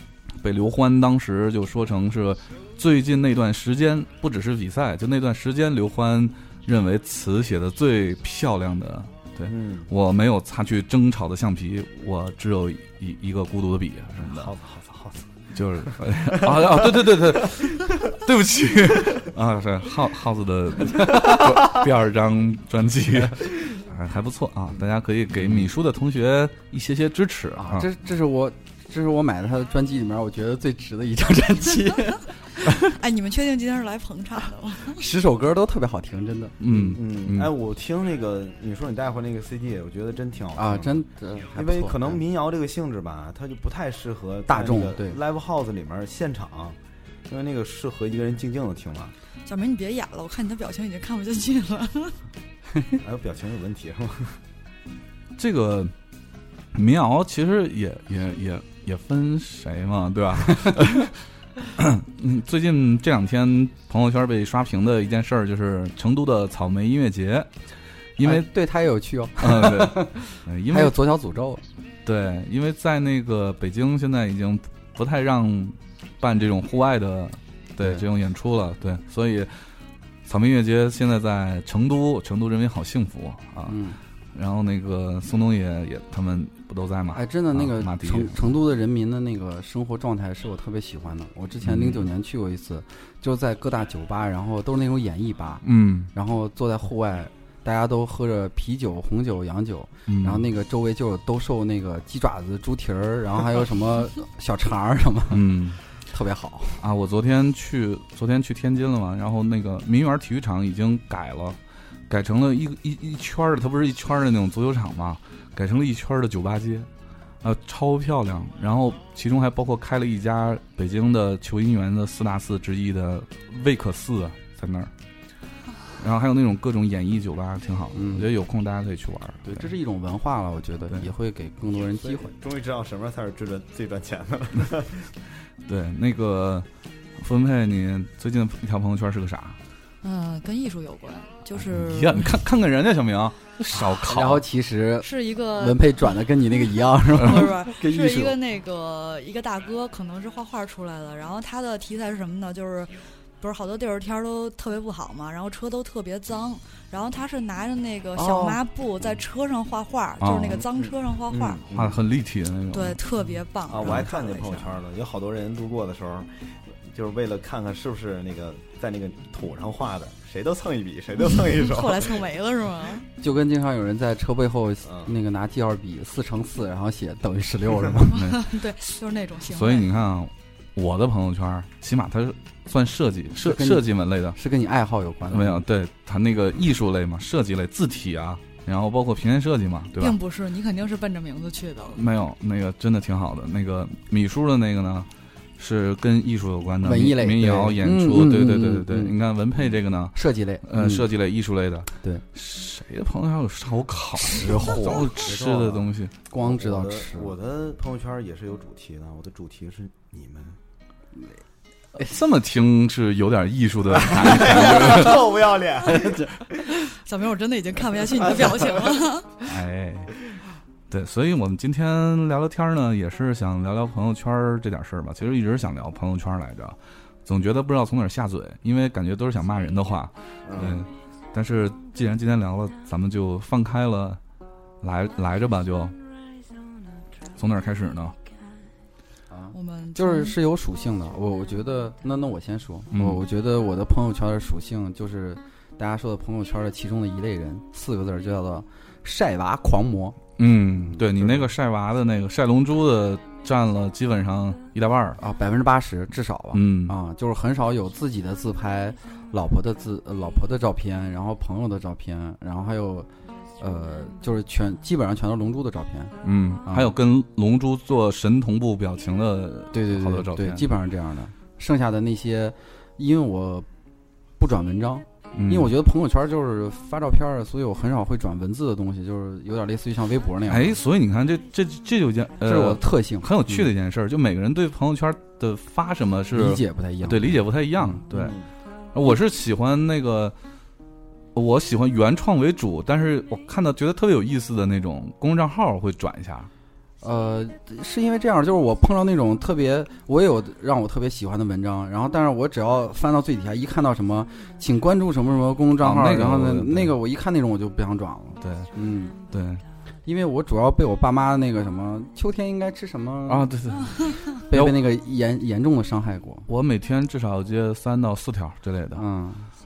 被刘欢当时就说成是最近那段时间，不只是比赛，就那段时间，刘欢认为词写的最漂亮的。嗯，我没有擦去争吵的橡皮，我只有一一个孤独的笔什么的。嗯好好好，就是 啊啊，对对对对，对不起啊，是耗耗子的 第二张专辑，还还不错啊，大家可以给米叔的同学一些些支持啊。这这是我这是我买的他的专辑里面我觉得最值的一张专辑， 哎，你们确定今天是来捧场的吗？ 十首歌都特别好听，真的嗯，嗯，哎，我听那个你说你带回那个 CD，我觉得真嗯挺好啊，听的真的还因不错为可能民谣这个性质吧，它就不太适合大众在那个对 live house 里面现场，因为那个适合一个人静静的听 嘛。小明，你别演了，我看你的表情已经看不进去了。 还有表情有问题是吗？这个民谣其实也也也也分谁嘛，对吧？ 嗯，最近这两天朋友圈被刷屏的一件事儿，就是成都的草莓音乐节，因为哎对他也有趣哦，呃， 对呃因为还有左小诅咒，对，因为在那个北京现在已经不太让办这种户外的对对这种演出了，对，所以草莓音乐节现在在成都，成都人民好幸福啊。嗯，然后那个宋冬野也他们不都在吗？哎，真的那啊个马迪成成都的人民的那个生活状态是我特别喜欢的。我之前嗯零九年去过一次，就在各大酒吧，然后都是那种演艺吧，嗯，然后坐在户外，大家都喝着啤酒、红酒、洋酒，嗯然后那个周围就有兜售那个鸡爪子、猪蹄儿，然后还有什么小肠儿什么，嗯特别好。啊，我昨天去昨天去天津了嘛，然后那个民园体育场已经改了，改成了一一一圈儿的，它不是一圈儿的那种足球场嘛，改成了一圈儿的酒吧街，啊、超漂亮。然后其中还包括开了一家北京的球音园的四大寺之一的魏可寺在那儿，然后还有那种各种演艺酒吧，挺好的。嗯我觉得有空大家可以去玩儿。 对，这是一种文化了，我觉得对也会给更多人机会。终于知道什么才是最赚最赚钱的了。对那个分配，你最近一条朋友圈是个啥？嗯，跟艺术有关，就是一样，你看看看人家小明，少嗯啊考。然后其实是一个 文佩转的跟你那个一样是吧？不是不跟艺是，呃是术一个那个一个大哥，可能是画画出来的。然后他的题材是什么呢？就是不是好多地儿天儿都特别不好嘛，然后车都特别脏。然后他是拿着那个小哦嗯抹布在车上画画，就是那个脏车上画画，画的很立体的那种。对，特别棒。嗯啊，我还看见朋友圈了，有好多人路过的时候，就是为了看看是不是那个在那个土上画的，谁都蹭一笔，谁都蹭一手。嗯后来蹭没了是吗？ 就跟经常有人在车背后嗯那个拿记号笔四乘四，然后写等于十 六是吗？嗯，对，就是那种行为。所以你看啊，我的朋友圈起码它是算设计设跟你设计门类的，是跟你爱好有关的。没有对它那个艺术类嘛，设计类字体啊，然后包括平面设计嘛，对吧并？不是，你肯定是奔着名字去的。没有那个真的挺好的，那个米叔的那个呢。是跟艺术有关的文艺类民民谣对演嗯出，嗯对对嗯对对嗯对。嗯你看文佩这个呢，设计类，呃，嗯设计类、艺术类的，对，谁的朋友圈有烧烤、啊吃货啊都吃的东西？光知我道的吃。我的朋友圈也是有主题的，我的主题是你 们。这么听是有点艺术的臭不要脸！小明，我真的已经看不下去你 的表情了。哎，对，所以我们今天聊聊天儿呢，也是想聊聊朋友圈儿这点事儿吧。其实一直想聊朋友圈儿来着，总觉得不知道从哪儿下嘴，因为感觉都是想骂人的话。嗯，但是既然今天聊了，咱们就放开了，来来着吧，就从哪儿开始呢？啊，我们就是是有属性的。我我觉得，那那我先说，嗯我我觉得我的朋友圈的属性就是大家说的朋友圈的其中的一类人，四个字儿就叫做晒娃狂魔。嗯，对你是那个晒娃的那个晒龙珠的，占了基本上一大半儿。啊，百分之八十至少吧。嗯啊，就是很少有自己的自拍，老婆的自呃老婆的照片，然后朋友的照片，然后还有，呃，就是全基本上全都是龙珠的照片。嗯，啊还有跟龙珠做神同步表情的，对对好多对照对，片基本上这样的。剩下的那些，因为我不转文章，因因为我觉得朋友圈就是发照片儿，所以我很少会转文字的东西，就是有点类似于像微博那样。哎，，所以你看，这这这就件这是我呃的特性，嗯很有趣的一件事儿，就每个人对朋友圈的发什么是理解不太一样。对理解不太一样嗯。对，嗯我是喜欢那个，我喜欢原创为主，但是我看到觉得特别有意思的那种公众账号会转一下。呃，是因为这样，就是我碰到那种特别，我也有让我特别喜欢的文章，然后但是我只要翻到最底下，一看到什么，请关注什么什么公众账号，啊那个然后呢我，那个我一看那种我就不想转了，对嗯，对因为我主要被我爸妈那个什么秋天应该吃什么啊，，对对，被被那个严严重的伤害过，我每天至少接三到四条之类的。嗯，